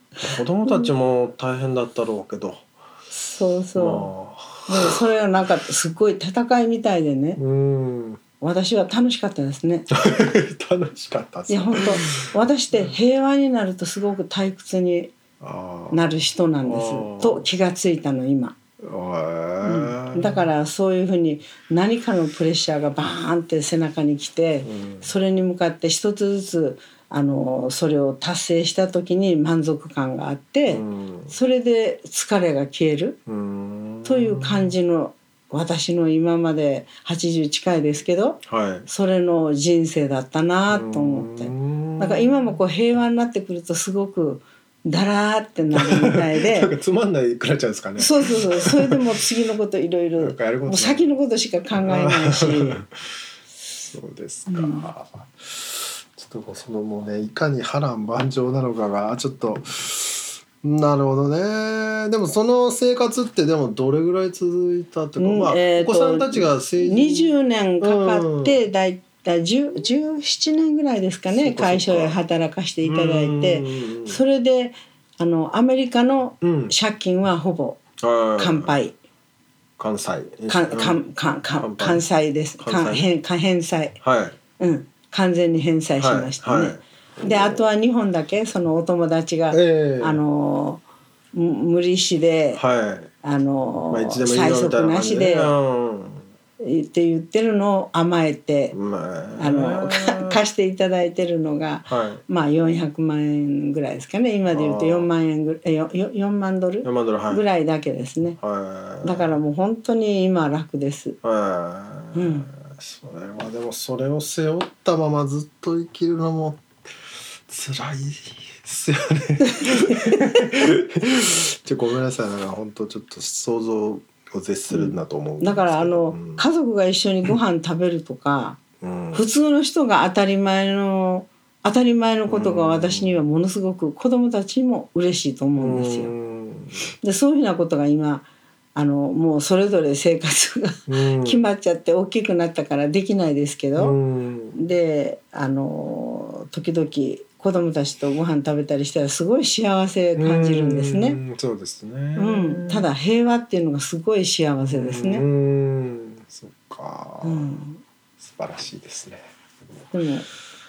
子供たちも大変だったろうけど、そうそまあうでもそれはなんかすごい戦いみたいでねうん私は楽しかったで すね楽しかったっいや本当私って平和になるとすごく退屈にああなる人なんですああと気がついたの今。へえだからそういうふうに何かのプレッシャーがバーンって背中に来てうんそれに向かって一つずつあのそれを達成した時に満足感があってうんそれで疲れが消えるうんという感じの私の今まで80近いですけどはいそれの人生だったなと思ってうんだから今もこう平和になってくるとすごくだらーってなるみたい なんかで。つまんないくなっちゃうんですかねそうそうそうそれでもう次のこといろいろなんかやることなもうい先のことしか考えないし、 そうですか、うんちょっとそのもうねいかに波乱万丈なのかがちょっとなるほどねでもその生活ってでもどれぐらい続いたというか、うんまあ、えーとお子さんたちが成人20年かかってだいたい10 17年ぐらいですかそうかねそうか会社へ働かせていただいてうんそれであのアメリカのうん借金はほぼはい完敗関西かかんかんかん完敗完済です完済完返完返済、はいうん、完全に返済しましたね。はいはいであとは日本だけそのお友達が、ええあのむ無利子で、はいあの、まあいつでもいいよ催みたい促なな感じしででね、って言ってるのを甘えて、うんまああのか 貸していただいてるのが、はまあ400万円ぐらいですかね今で言うとあー4万円ぐらい4万ドルい山ドラはいぐらいだけですね、はいだからもう本当に今楽ですはい、うんそれはでもそれを背負ったままずっと生きるのも辛いですよ ねちょごめんなさいなんか本当ちょっと想像を絶するなと思うんですだけどからあの、うん家族が一緒にご飯食べるとか、うん普通の人が当たり前の当たり前のことが私にはものすごく子供たちにも嬉しいと思うんですよ、うんでそういうふうなことが今あのもうそれぞれ生活が うん決まっちゃって大きくなったからできないですけうど、んであの時々子供たちとご飯食べたりしたらすごい幸せ感じるんですうね。んそうですね。ううんん、ただ平和っていうのがすごい幸せですうね。んそっか、うん、素晴らしいですね。でも